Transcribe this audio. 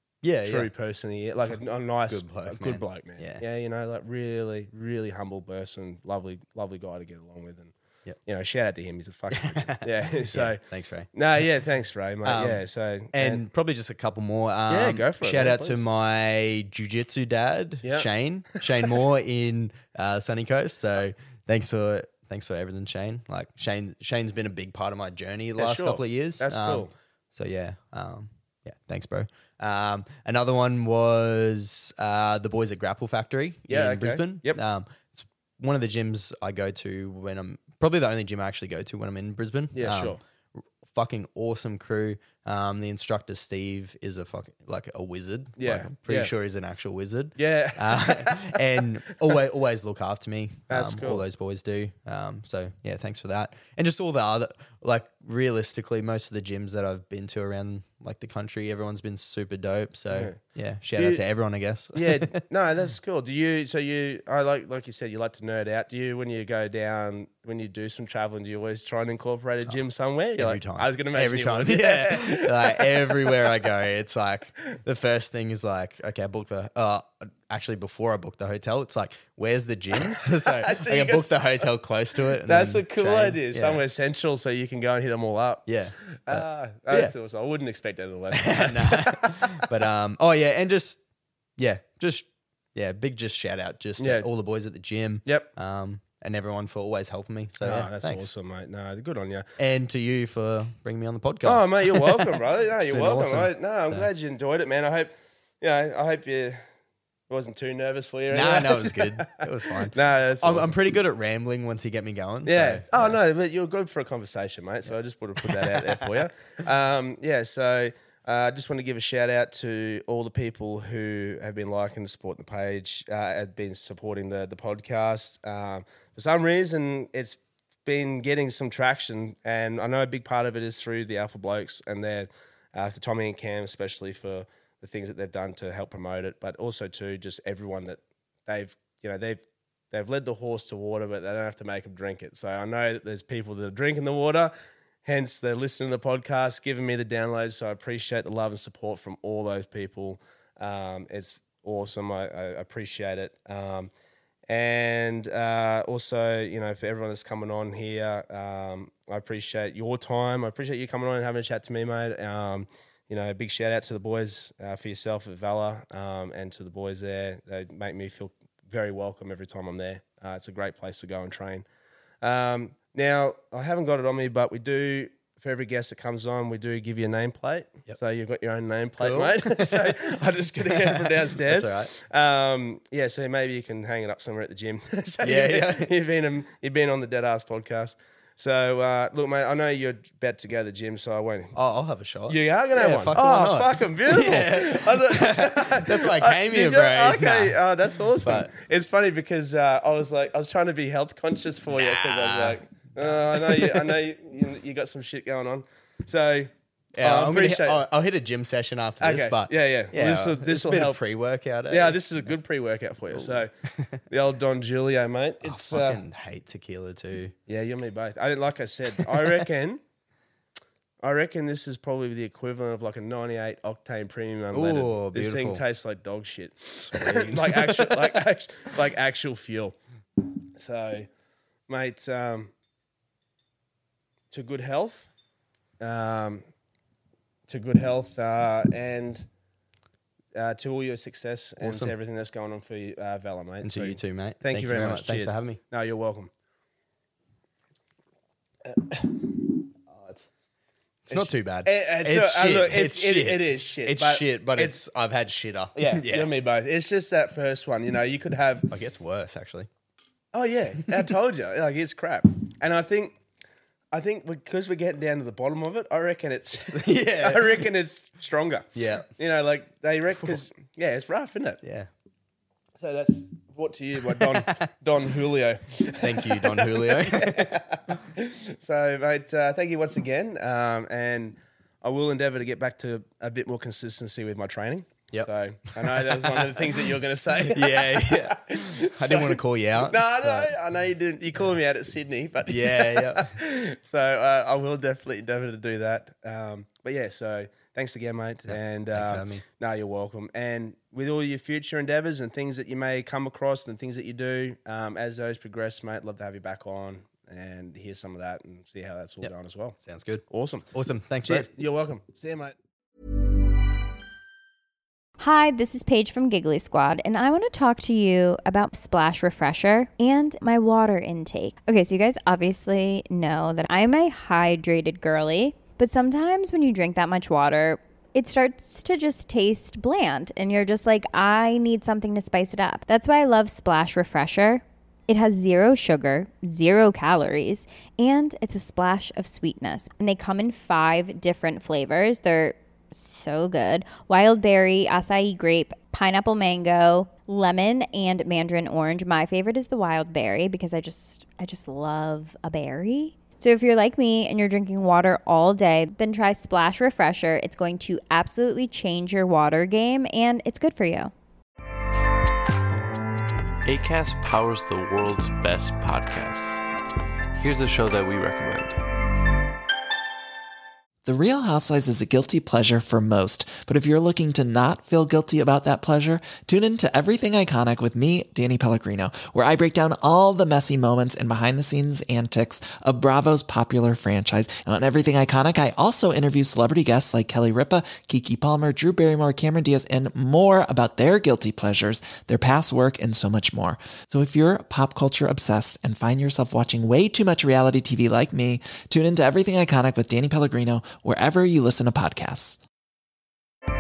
yeah true yeah. person he is, like a, a nice, good bloke, a good man. bloke, man. Yeah. yeah, you know, like really, really humble person, lovely, lovely guy to get along with, and Yep. you know, shout out to him. He's a fucking legend. yeah. So Yeah, thanks ray no, yeah, thanks, Ray, mate. Um, yeah, so and, probably just a couple more. Um, Yeah, go for it, Shout man, out to please. my jujitsu dad, Yeah. Shane, Shane Moore in uh, Sunny Coast. So thanks for thanks for everything, Shane. Like Shane, Shane's been a big part of my journey the Yeah, last sure. couple of years. That's Um, cool. So yeah, um, yeah, thanks, bro. Um, another one was uh, the boys at Grapple Factory Yeah, in okay. Brisbane. Yep. Um, it's one of the gyms I go to when I'm probably the only gym I actually go to when I'm in Brisbane. Yeah, Um, sure. fucking awesome crew. Um, the instructor Steve is a fucking like a wizard. Yeah, Like, I'm pretty yeah. sure he's an actual wizard. Yeah. uh, and always always look after me. That's um, cool. All those boys do. Um, so yeah, thanks for that. And just all the other like realistically, most of the gyms that I've been to around like the country, everyone's been super dope. So yeah, shout out You- to everyone, I guess. yeah, no, that's cool. Do you? So you, I like, like you said, you like to nerd out. Do you, when you go down, when you do some traveling, do you always try and incorporate a gym somewhere? You're Oh, every like, time. I was going to make every time. Yeah, like everywhere I go, it's like the first thing is like, okay, I book the. Uh, actually, before I book the hotel, it's like, where's the gyms? so, I you can can book the s- hotel close to it. and That's then a cool train. idea. Yeah. Somewhere central, so you can go and hit them all up. Yeah. Ah, that's awesome. I wouldn't expect that. Unless. But um, oh yeah, and just yeah, just yeah, big just shout out, just Yeah. all the boys at the gym. Yep. Um, and everyone for always helping me. So Oh, yeah, that's thanks. awesome, mate. No, good on you. And to you for bringing me on the podcast. Oh, mate, you're welcome, brother. No, you're been welcome. awesome. mate. No, I'm glad you enjoyed it, man. I hope, you know, I hope you wasn't too nervous for you. or Nah, anything. no, it was good. It was fine. no, that's I'm, awesome. I'm pretty good at rambling once you get me going. so- Yeah. oh no, but you're good for a conversation, mate. So I just want to put that out there for you. Um, yeah. So I uh, just want to give a shout out to all the people who have been liking and supporting the page, uh, have been supporting the the podcast. Um, for some reason, it's been getting some traction, and I know a big part of it is through the Alpha Blokes and their uh, for Tommy and Cam, especially for the things that they've done to help promote it, but also to just everyone that they've you know they've they've led the horse to water, but they don't have to make them drink it. So I know that there's people that are drinking the water, hence they're listening to the podcast, giving me the downloads. So I appreciate the love and support from all those people. Um, it's awesome. I, I appreciate it. Um, and uh, also, you know, for everyone that's coming on here, um, I appreciate your time. I appreciate you coming on and having a chat to me, mate. Um, you know, a big shout out to the boys uh, for yourself at Valor um, and to the boys there. They make me feel very welcome every time I'm there. Uh, it's a great place to go and train. Um, now, I haven't got it on me, but we do, for every guest that comes on, we do give you a nameplate. So you've got your own nameplate, Cool. mate. so I'm just going to get it from downstairs. That's all right. Um, yeah, so maybe you can hang it up somewhere at the gym. so Yeah, you've, yeah. You've been, um, you've been on the Dead Ass podcast. So, uh, look, mate, I know you're about to go to the gym, so I won't. Oh, I'll have a shot. You are going to Yeah, have one. fuck, why oh, not? fuck 'em, Beautiful. That's why I Uh, came did here, you? bro. Okay, oh, that's awesome. it's funny because uh, I was like, I was trying to be health conscious for you because I was like, oh, I know, you, I know, you, you, you got some shit going on. So Yeah, I I'm gonna hit, appreciate. I'll, I'll hit a gym session after this, Okay, but yeah, yeah. Well, this will- it's this a will bit of help. pre-workout. eh? yeah, this is a good pre-workout for you. So the old Don Julio, mate. I It's uh, Oh, fucking hate tequila too. yeah, you and me both. I like I said, I reckon. I reckon this is probably the equivalent of like a 98 octane premium unleaded. Ooh, this thing beautiful. tastes like dog shit, like actual, like actual, like actual fuel. So, mate, um, to good health, um, to good health, uh, and uh, to all your success and Awesome. to everything that's going on for you, uh, Valor, mate. And to you too, mate. Thank, you very, much. Thanks for Cheers. having me. No, you're welcome. It's, not too bad. It- it's- uh, look, it's- it- it is shit, It's but shit, but it's- it's, I've had shitter. Yeah, you and me both. It's just that first one. You know, you could have. Like it's worse actually. Oh yeah, I told you. Like it's crap. And I think, I think because we're getting down to the bottom of it, I reckon it's. Yeah. I reckon it's stronger. Yeah. You know, like they reckon. Cause, yeah, it's rough, isn't it? Yeah. So that's brought to you by Don Don Julio. Thank you, Don Julio. So, mate, uh, thank you once again. Um, and I will endeavour to get back to a bit more consistency with my training. Yep. So I know that was one of the things that you were going to say. yeah, yeah. I didn't want to call you out. No, no, I know you didn't. You called me out at Sydney, but Yeah, yeah. so uh, I will definitely endeavour to do that. Um, but yeah, so thanks again, mate. and thanks for uh, having me. no, you're welcome. And with all your future endeavours and things that you may come across and things that you do um, as those progress, mate, love to have you back on and hear some of that and see how that's all going as well. Sounds good. Awesome. Awesome. Thanks, Cheers. mate. You're welcome. See you, mate. Hi, this is Paige from Giggly Squad, and I want to talk to you about Splash Refresher and my water intake. Okay, so you guys obviously know that I'm a hydrated girly, but sometimes when you drink that much water, it starts to just taste bland, and you're just like, I need something to spice it up. That's why I love Splash Refresher. It has zero sugar, zero calories, and it's a splash of sweetness. And they come in five different flavors. They're so good. Wild berry, acai grape, pineapple mango, lemon, and mandarin orange. My favorite is the wild berry because I just I just love a berry. So if you're like me and you're drinking water all day, then try Splash Refresher. It's going to absolutely change your water game and it's good for you. ACAST powers the world's best podcasts. Here's a show that we recommend. The Real Housewives is a guilty pleasure for most, but if you're looking to not feel guilty about that pleasure, tune in to Everything Iconic with me, Danny Pellegrino, where I break down all the messy moments and behind the scenes antics of Bravo's popular franchise. And on Everything Iconic, I also interview celebrity guests like Kelly Ripa, Kiki Palmer, Drew Barrymore, Cameron Diaz, and more about their guilty pleasures, their past work, and so much more. So if you're pop culture obsessed and find yourself watching way too much reality TV like me, tune in to Everything Iconic with Danny Pellegrino wherever you listen to podcasts.